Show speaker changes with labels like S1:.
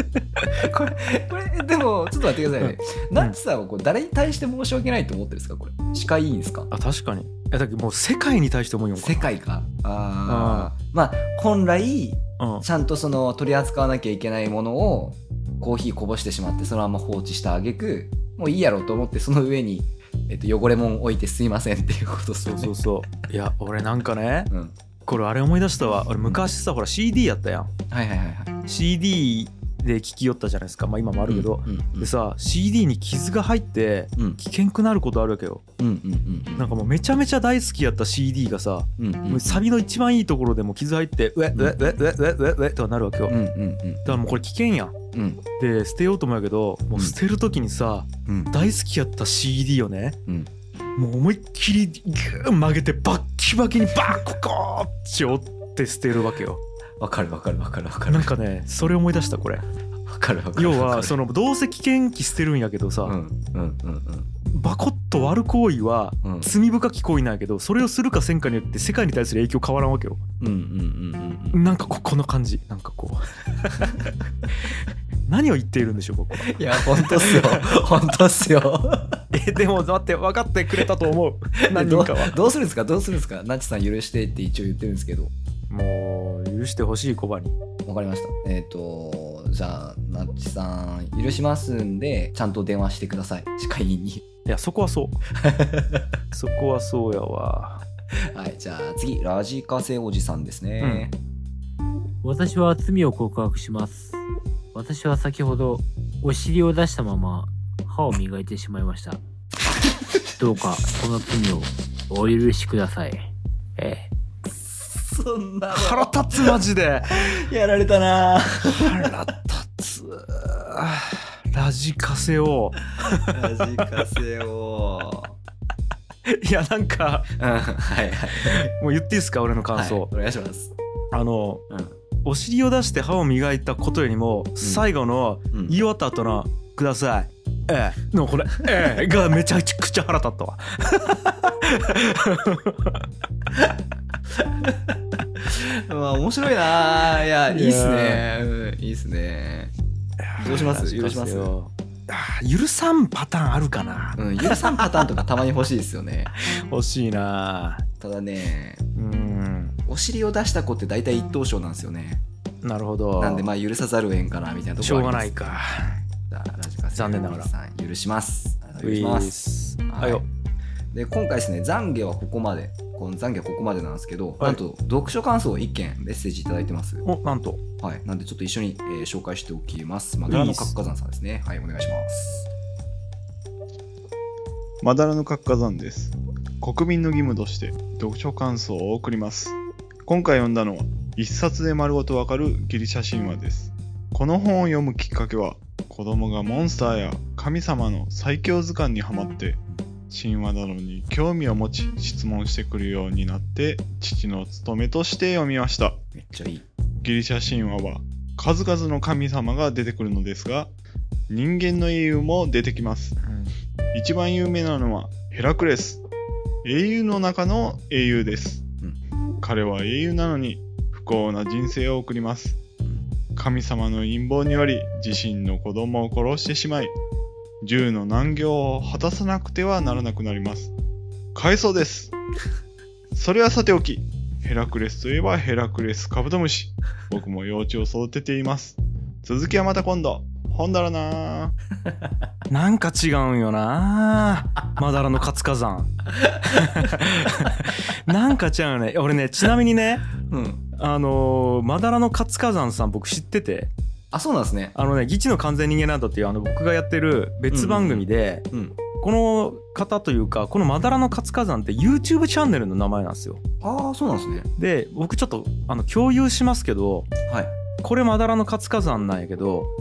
S1: これこれでもちょっと待ってくださいね、ナッツさんはこう誰に対して申し訳ないと思ってるんですかこれ歯科医院ですか
S2: いあ確かにいやだけどもう世界に対して思いよ
S1: 世界かああまあ本来
S2: うん
S1: ちゃんとその取り扱わなきゃいけないものをコーヒーこぼしてしまってそのまま放置した挙句もういいやろうと思ってその上に、えっと、汚れ物置いてすいませんっていうことです
S2: そ
S1: よ
S2: う
S1: ね
S2: そうそういや俺なんかね
S1: うん、
S2: これあれ思い出したわ俺昔さほら CD やったやん
S1: はいはいはいはい
S2: CD で聴きよったじゃないですかまあ今もあるけど、
S1: うんうん
S2: でさ CD に傷が入って
S1: うん
S2: 危険くなることあるわけよ
S1: うんうんうん
S2: なんかもうめちゃめちゃ大好きやった CD がさ
S1: うんうん
S2: もうサビの一番いいところでもう傷入って「うえうえうえうえうえうえうえ」とかなるわけよ
S1: う
S2: だ
S1: んうんうん
S2: からもうこれ危険やん
S1: うん
S2: で捨てようと思うんやけどもう捨てる時にさ
S1: うん
S2: 大好きやった CD をね
S1: うん
S2: もう思いっきりギューン曲げてバッキバキにバッココーって折って捨てるわけよ
S1: わかるわかるわかるわかる
S2: なん
S1: わ
S2: かねそれ思い出したこれ
S1: かるわかる
S2: 要
S1: わか
S2: は
S1: る
S2: そのどうせ危険期捨てるんやけどさ、
S1: うんうんうん
S2: バコッと割る行為は
S1: うんうん
S2: 罪深き行為なんやけどそれをするかせんかによって世界に対する影響変わらんわけよ
S1: うんうんうんうん
S2: なんかここの感じなんかこ う何を言っているんでしょう僕は
S1: いや本当っ すよ本当っすよ
S2: えでも待って分かってくれたと思う何
S1: ど
S2: 人
S1: う
S2: かは
S1: どうするんですかどうするんですかナッチさん許してって一応言ってるんですけど
S2: もう許してほしいコバに
S1: わかりました。えっ、と、じゃあ、なっちさん、許しますんで、ちゃんと電話してください。歯科医院に。
S2: いやそこは そうそこはそうやわ
S1: はい、じゃあ次、ラジカセおじさんですね。
S3: 私は罪を告白します。私は先ほどお尻を出したまま歯を磨いてしまいました。どうかこの罪をお許しください。ええ。
S1: そんな
S2: 腹立つマジで
S1: の、やられたなぁ
S2: 腹立つラジカセを
S1: ラジカセを。
S2: いやなんか
S1: うん、 はいはい。
S2: もう言っていいですか俺の感想、
S1: はいお願いします。
S2: あの
S1: う
S2: お尻を出して歯を磨いたことよりも最後の
S1: ん。うん
S2: 言い終わった後の「ください」ええのこれ「ええ」がめちゃくちゃ腹立ったわ
S1: まあ、面白いなぁいや、い
S2: いや
S1: いっすね。うん、いいっすね。どうします許します
S2: あー許さんパターンあるかな
S1: うん、許さんパターンとかたまに欲しいですよね。
S2: 欲しいな
S1: ただね、
S2: うん
S1: お尻を出した子って大体一等賞なんですよね。
S2: なるほど
S1: なんでまあ許さざるをえんかなみたいなところ
S2: しょうがないか
S1: あります。ラジカセ
S2: 残念ながら
S1: さん許します。あなた
S2: ウ
S1: 許し
S2: ィ
S1: ます。
S2: ス
S1: は
S2: はいいよ
S1: で今回ですね、懺悔はここまで。この懺悔はここまでなんですけど、
S2: はい
S1: なんと読書感想を1件メッセージいただいてます。
S2: おなんと
S1: はい。なんでちょっと一緒に、えー紹介しておきます。まだらの角火山さんですね。はい、お願いします。
S4: まだらの角火山です。国民の義務として読書感想を送ります。今回読んだのは一冊で丸ごとわかるギリシャ神話です。この本を読むきっかけは子供がモンスターや神様の最強図鑑にはまって神話などに興味を持ち質問してくるようになって父の務めとして読みました
S1: めっちゃいい。
S4: ギリシャ神話は数々の神様が出てくるのですが人間の英雄も出てきます一番有名なのはヘラクレス英雄の中の英雄です、彼は英雄なのに不幸な人生を送ります神様の陰謀により自身の子供を殺してしまい銃の難行を果たさなくてはならなくなります回想ですそれはさておきヘラクレスといえばヘラクレスカブトムシ僕も幼虫を育てています続きはまた今度ほんだらなー
S2: なんか違うんよなマダラの活 火山なんか違うよね俺ねちなみにね
S1: うん。
S2: あのーマダラの活火山さん僕知ってて
S1: あ、そうなんですね。
S2: あのね「ギチの完全人間ランド」っていうあの僕がやってる別番組で、
S1: うん。
S2: この方というかこのマダラの活火山って YouTube チャンネルの名前なんですよ
S1: ああ、そうなんですね。
S2: で僕ちょっとあの共有しますけど
S1: はい。
S2: これマダラの活火山なんやけど